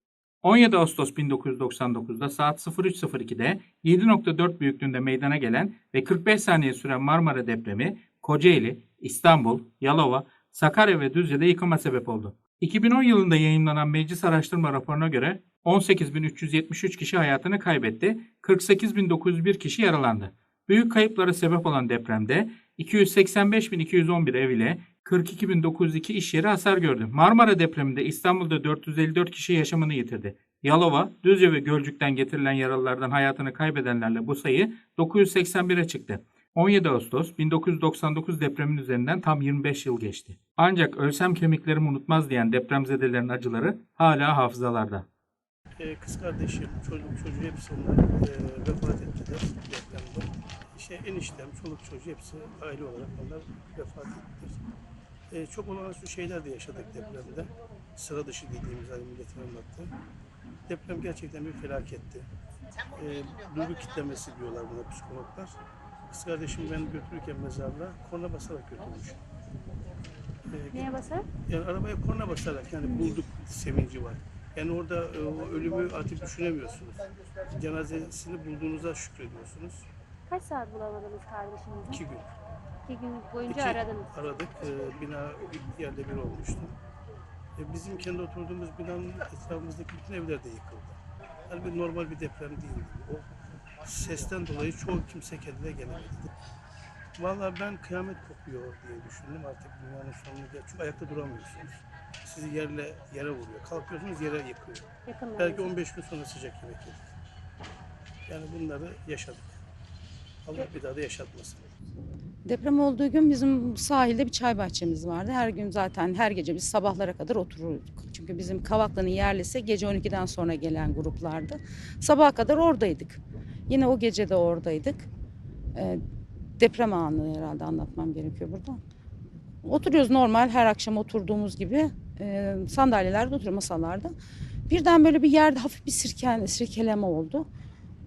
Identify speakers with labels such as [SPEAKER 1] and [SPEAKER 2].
[SPEAKER 1] 17 Ağustos 1999'da saat 03.02'de 7.4 büyüklüğünde meydana gelen ve 45 saniye süren Marmara depremi Kocaeli, İstanbul, Yalova, Sakarya ve Düzce'de yıkıma sebep oldu. 2010 yılında yayınlanan meclis araştırma raporuna göre 18.373 kişi hayatını kaybetti, 48.901 kişi yaralandı. Büyük kayıplara sebep olan depremde 285.211 ev ile 42.902 iş yeri hasar gördü. Marmara depreminde İstanbul'da 454 kişi yaşamını yitirdi. Yalova, Düzce ve Gölcük'ten getirilen yaralılardan hayatını kaybedenlerle bu sayı 981'e çıktı. 17 Ağustos 1999 depremin üzerinden tam 25 yıl geçti. Ancak ölsem kemiklerimi unutmaz diyen depremzedelerin acıları hala hafızalarda.
[SPEAKER 2] Ee, kız kardeşim, çocuk çocuğu hepsi onlar e, vefat ettiler depremde. İşte eniştem, çoluk çocuğu hepsi aile olarak onlar vefat ettiler. E, çok olağanüstü şeyler de yaşadık depremde. Sıra dışı dediğimiz hani milletin anlattığı. Deprem gerçekten bir felaketti. E, duygu kitlemesi diyorlar buna psikologlar. Kız kardeşim beni götürürken mezarlığa korna basarak götürmüş. E,
[SPEAKER 3] Neye basar?
[SPEAKER 2] yani arabaya korna basarak yani bulduk sevinci var. Yani orada e, o ölümü artık düşünemiyorsunuz. Cenazesini bulduğunuza şükrediyorsunuz.
[SPEAKER 3] Kaç saat bulamadınız kardeşinizi?
[SPEAKER 2] İki gün.
[SPEAKER 3] İki gün boyunca
[SPEAKER 2] İki
[SPEAKER 3] aradınız.
[SPEAKER 2] Aradık. E, bina bir yerde bir olmuştu. E, bizim kendi oturduğumuz binanın etrafımızdaki bütün evler de yıkıldı. Yani bir normal bir deprem değildi. O sesten dolayı çoğu kimse kendine gelemedi. Vallahi ben kıyamet kopuyor diye düşündüm artık dünyanın sonunu gel. Çünkü ayakta duramıyorsunuz. Sizi yerle yere vuruyor. Kalkıyorsunuz yere yıkıyor.
[SPEAKER 3] Yakınlarınız.
[SPEAKER 2] Belki 15 gün sonra sıcak yemek yedik. Yani bunları yaşadık. Allah bir daha da yaşatmasın.
[SPEAKER 4] Deprem olduğu gün bizim sahilde bir çay bahçemiz vardı. Her gün zaten her gece biz sabahlara kadar otururduk. Çünkü bizim Kavaklı'nın yerlisi gece 12'den sonra gelen gruplardı. Sabaha kadar oradaydık. Yine o gece de oradaydık. Ee, deprem anını herhalde anlatmam gerekiyor burada. Oturuyoruz normal her akşam oturduğumuz gibi e, sandalyelerde oturuyor masalarda. Birden böyle bir yerde hafif bir sirken, sirkeleme oldu.